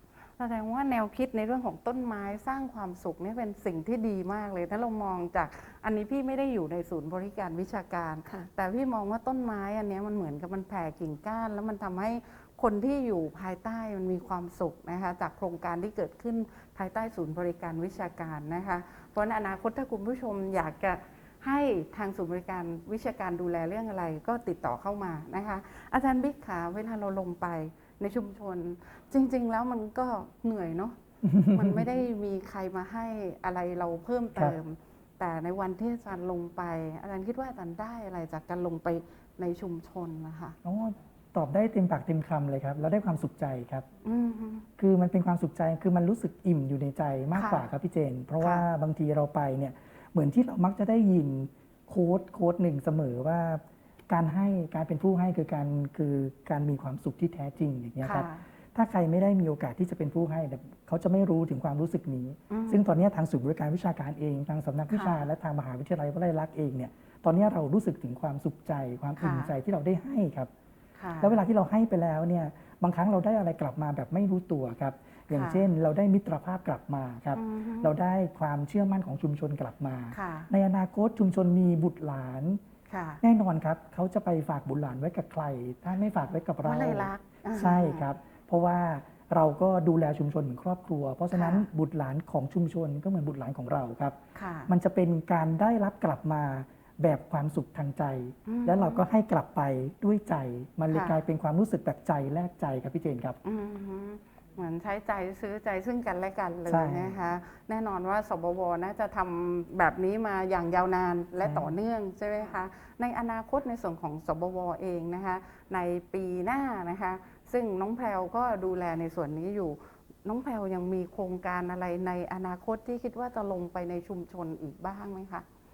แสดงว่าแนวคิดในเรื่องของต้นไม้สร้างความสุขเนี่ยเป็นสิ่งที่ดีมากเลย ถ้าเรามองจากอันนี้พี่ไม่ได้อยู่ในศูนย์บริการวิชาการค่ะแต่พี่มองว่าต้นไม้อันเนี้ยมันเหมือนกับมันแผ่กิ่งก้าน แล้วมันทำให้คนที่อยู่ภายใต้มันมีความสุขนะคะจากโครงการที่เกิดขึ้นภายใต้ศูนย์บริการวิชาการนะคะเพราะในอนาคตถ้าคุณผู้ชมอยากจะให้ทางศูนย์บริการวิชาการดูแลเรื่องอะไร ก็ติดต่อเข้ามานะคะ อาจารย์บิ๊กขาเวลาเราลงไป ในชุมชน จริง ๆ แล้วมันก็เหนื่อยเนาะมันไม่ได้มีใครมาให้อะไรเราเพิ่มเติม แต่ในวันที่อาจารย์ลงไป อาจารย์คิดว่าอาจารย์ได้อะไรจากการลงไปในชุมชนนะคะอ๋อตอบได้เต็มปากเต็มคำเลยครับ แล้วได้ความสุขใจครับอืมฮึคือมันเป็นความสุขใจคือมันรู้สึกอิ่มอยู่ในใจมากค่ะกว่าครับพี่เจน เพราะว่าค่ะบางทีเราไปเนี่ยเหมือนที่เรามักจะได้ยินโค้ดโค้ดหนึ่งเสมอว่า การให้การเป็นผู้ให้คือการคือการมีความสุขที่แท้จริงอย่างเงี้ยครับค่ะถ้าใครไม่ได้มีโอกาสที่จะเป็นผู้ให้เนี่ยเขาจะไม่รู้ถึงความรู้สึกนี้อืมซึ่งตอนนี้ทางศูนย์บริการวิชาการเอง ทางสำนักวิชาค่ะและทางมหาวิทยาลัยวลัยลักษณ์เองเนี่ยตอนนี้เรารู้สึกถึงความสุขใจ ความอิ่มค่ะใจที่เราได้ให้ครับค่ะแล้วเวลาที่เราให้ไปแล้วเนี่ยบางครั้งเราได้อะไรกลับมาแบบไม่รู้ตัวครับ อย่างค่ะเช่น เราได้มิตรภาพกลับมาครับอืมฮึเราได้ความเชื่อมั่นของชุมชนกลับมาค่ะในอนาคตชุมชนมีบุตรหลานค่ะ แน่นอนครับเขาจะไปฝากบุตรหลานไว้กับใคร ถ้าไม่ฝากไว้กับวเราลัยลักษณ์อ่าใช่ครับ เพราะว่าเราก็ดูแลชุมชนเหมือนครอบครัว เพราะฉะนั้นค่ะบุตรหลานของชุมชนก็เหมือนบุตรหลานของเราครับค่ะมันจะเป็นการได้รับกลับมาแบบความสุขทางใจอืมแล้วเราก็ให้กลับไปด้วยใจ มันเลยค่ะกลายเป็นความรู้สึกแบบใจแลกใจครับพี่เจนครับอืมฮึ เหมือนใช้ใจซื้อใจซึ่งกันและกันเลยใช่นะคะแน่นอนว่าสบวน่าจะทำแบบนี้มาอย่างยาวนานและใช่ ต่อเนื่องใช่ไหมคะในอนาคตในส่วนของสบวเองนะคะในปีหน้านะคะซึ่งน้องแพรวก็ดูแลในส่วนนี้อยู่ น้องแพรวยังมีโครงการอะไรในอนาคตที่คิดว่าจะลงไปในชุมชนอีกบ้างไหมคะ